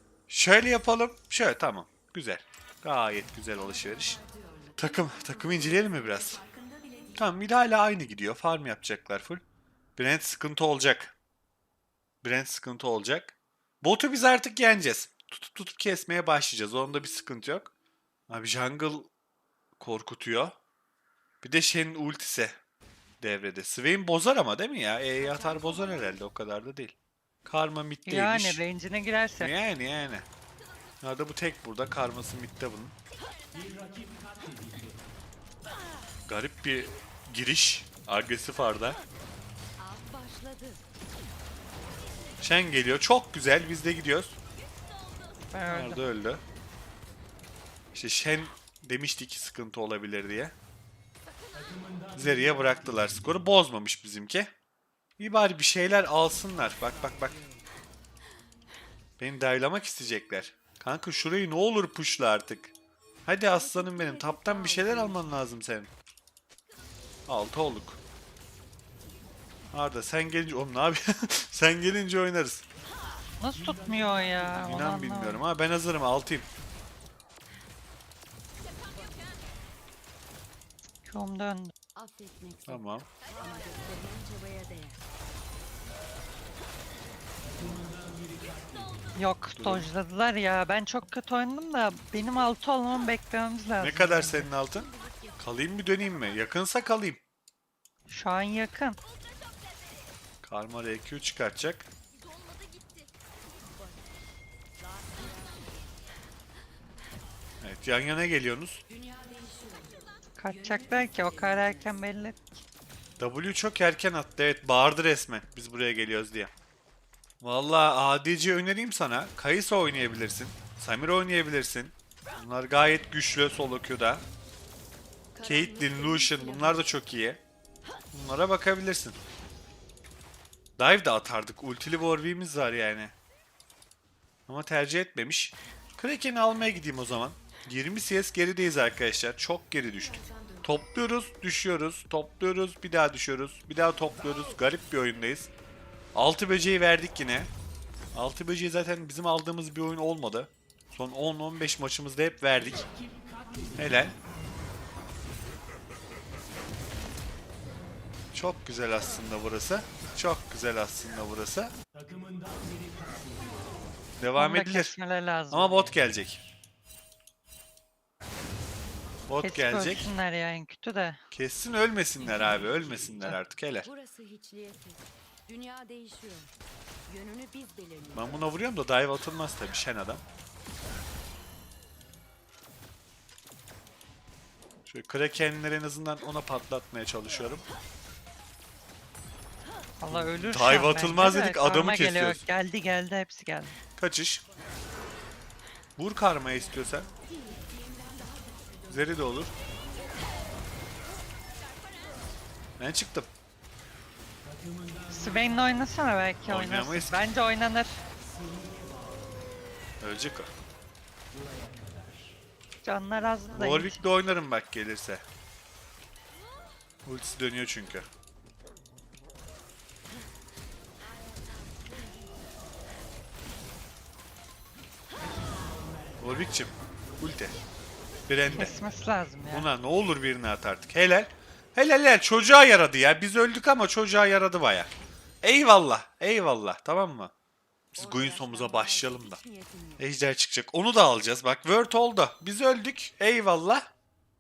Şöyle yapalım. Şöyle tamam. Güzel. Gayet güzel alışveriş. Takım. Takım inceleyelim mi biraz? Tamam mid hala aynı gidiyor. Farm yapacaklar full. Brand sıkıntı olacak. Brand sıkıntı olacak. Botu biz artık yeneceğiz. Tutup tutup kesmeye başlayacağız. Onda bir sıkıntı yok. Abi jungle korkutuyor. Bir de Shen'in ultisi devrede. Swain bozar ama değil mi ya? E'yi atar bozar herhalde. O kadar da değil. Karma mid'deymiş. Yani range'ine girerse. Yani yani. Ya da bu tek burada. Karması midde bunun. Garip bir giriş. Agresif Arda. Shen geliyor. Çok güzel. Biz de gidiyoruz. Ben öldüm. Öldü. İşte Shen demiştik sıkıntı olabilir diye. Zeri'ye bıraktılar skoru. Bozmamış bizimki. İyi bari bir şeyler alsınlar. Bak bak bak. Beni daylamak isteyecekler. Kanka şurayı ne olur pushla artık. Hadi aslanım benim. Taptan bir şeyler alman lazım senin. Altı olduk. Arda sen gelince... Oğlum ne yapıyorsun? sen gelince oynarız. Nasıl tutmuyor ya? Onu İnan anlamadım. bilmiyorum ama ben hazırım. Altıyım. Q'm döndü. Affetmek Tamam. ama gösterilen çabaya değer. Yok dojladılar ya. Ben çok kötü oynadım da benim altı olmamı beklememiz lazım. Ne kadar senin altın? Kalayım mı döneyim mi? Yakınsa kalayım. Şu an yakın. Karma RQ çıkartacak. Evet yan yana geliyorsunuz. Kaçacaklar ki o kadar erken belli. W çok erken attı. Evet bağırdı resmen. Biz buraya geliyoruz diye. Vallahi ADC önereyim sana. Kayısa oynayabilirsin. Samir oynayabilirsin. Bunlar gayet güçlü solo queue'da. Caitlyn, Lucian bunlar da çok iyi. Bunlara bakabilirsin. Dive de atardık. Ultili Warwick'imiz var yani. Ama tercih etmemiş. Kraken'i almaya gideyim o zaman. 20 CS gerideyiz arkadaşlar. Çok geri düştük. Topluyoruz, düşüyoruz. Topluyoruz, bir daha düşüyoruz. Bir daha topluyoruz. Garip bir oyundayız. 6 böceği verdik yine. 6 böceği zaten bizim aldığımız bir oyun olmadı. Son 10-15 maçımızda hep verdik. Helal. Çok güzel aslında burası. Çok güzel aslında burası. Devam Onu da edilir. lazım. Ama bot gelecek. Bot Kesip gelecek. ölsünler ya en kötü de. Kessin ölmesinler abi. Ölmesinler artık hele. Burası hiçliğe ses. Dünya değişiyor. Yönünü biz belirliyoruz. Ben buna vuruyorum da dive atılmaz tabii şen adam. Şöyle krakenleri en azından ona patlatmaya çalışıyorum. Allah ölür şu Dive atılmaz dedik, adamı Karma geliyor. kesiyoruz. Geldi geldi hepsi geldi. Kaçış. Vur karmaya istiyorsan. Zeri de olur. Ben çıktım. Swain'le oynasana belki Oynayamayız oynarsın. ki. Bence oynanır. Ölecek o. Canlar az da. Warwick'le oynarım bak gelirse. Ultisi dönüyor çünkü. Warwick'cim. Ulti. Brende. Kesmesi lazım ya. Buna ne olur birini at artık. Helal. Helal helal. Çocuğa yaradı ya. Biz öldük ama çocuğa yaradı baya. Eyvallah. Eyvallah. Tamam mı? Biz Guinsom'uza başlayalım da. Ejder çıkacak. Onu da alacağız. Bak Word oldu. Biz öldük. Eyvallah.